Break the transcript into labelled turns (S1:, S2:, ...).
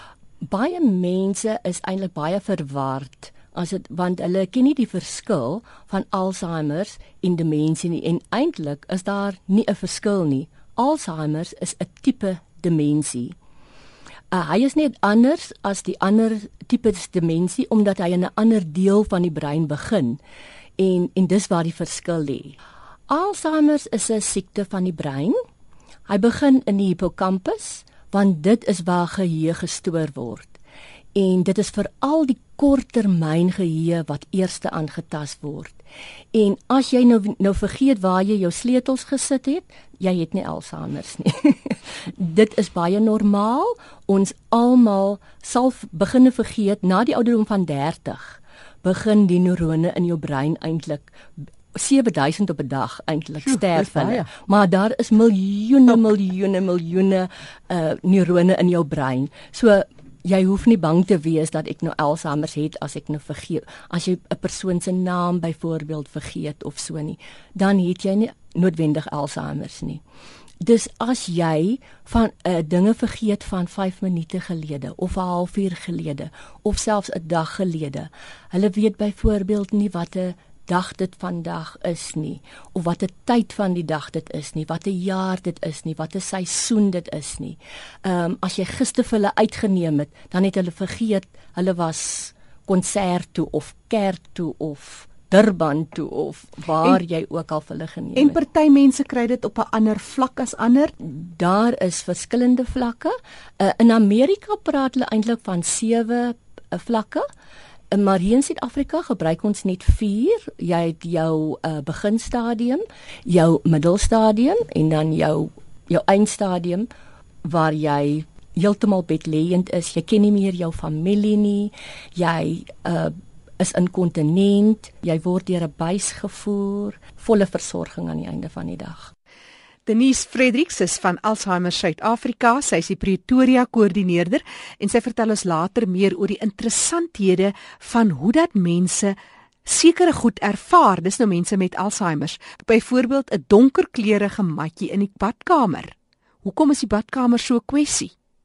S1: Baie mense is eintlik baie verward as dit want hulle ken nie die verskil van Alzheimer en demensie nie en eintlik is daar nie 'n verskil nie. Alzheimer is 'n tipe demensie. Uh, hy is net anders as die ander tipes demensie omdat hy in 'n ander deel van die brein begin en en dis waar die verskil lê. Alzheimer is 'n siekte van die brein. Hy begin in die hippocampus want dit is waar geheue gestoor word en dit is veral die korttermyn geheue wat eerste aangetast word. En as jy nou nou vergeet waar jy jou sleutels gesit het, jy het nie Alzheimer nie. dit is baie normaal. Ons almal sal begine vergeet na die ouderdom van 30. Begin die neurone in jou brein eintlik 7000 op 'n dag eintlik sterf hulle. Maar daar is miljoene miljoene miljoene uh neurone in jou brein. So jy hoef nie bang te wees dat ek nou Alzheimer het as ek nou vergeet as jy 'n persoon se naam byvoorbeeld vergeet of so nie dan het jy nie noodwendig Alzheimer nie. Dis as jy van uh, dinge vergeet van 5 minute gelede of 'n halfuur gelede of selfs 'n dag gelede. Hulle weet byvoorbeeld nie wat 'n dag dit vandag is nie of wat 'n tyd van die dag dit is nie wat 'n jaar dit is nie wat 'n seisoen dit is nie. Ehm um, as jy gister vir hulle uitgeneem het, dan het hulle vergeet hulle was konsert toe of kerk toe of Durban toe of waar en, jy ook al hulle geneem
S2: het. En party mense kry dit op 'n ander vlak as ander.
S1: Daar is verskillende vlakke. Uh, in Amerika praat hulle eintlik van 7 uh, vlakke. Maar hier in Suid-Afrika gebruik ons net 4. Jy het jou uh, beginstadium, jou middelstadium en dan jou jou eindstadium waar jy heeltemal bedlêend is. Jy ken nie meer jou familie nie. Jy uh is inkontinent. Jy word deur 'n buis gevoer, volle versorging aan die einde van die dag.
S2: Denise Fredericks is van Alzheimer Suid-Afrika. Sy is die Pretoria koördineerder en sy vertel ons later meer oor die interessanthede van hoe dat mense sekere goed ervaar. Dis nou mense met Alzheimer. Byvoorbeeld 'n donkerkleurige matjie in die badkamer. Hoekom is die badkamer so 'n kwessie?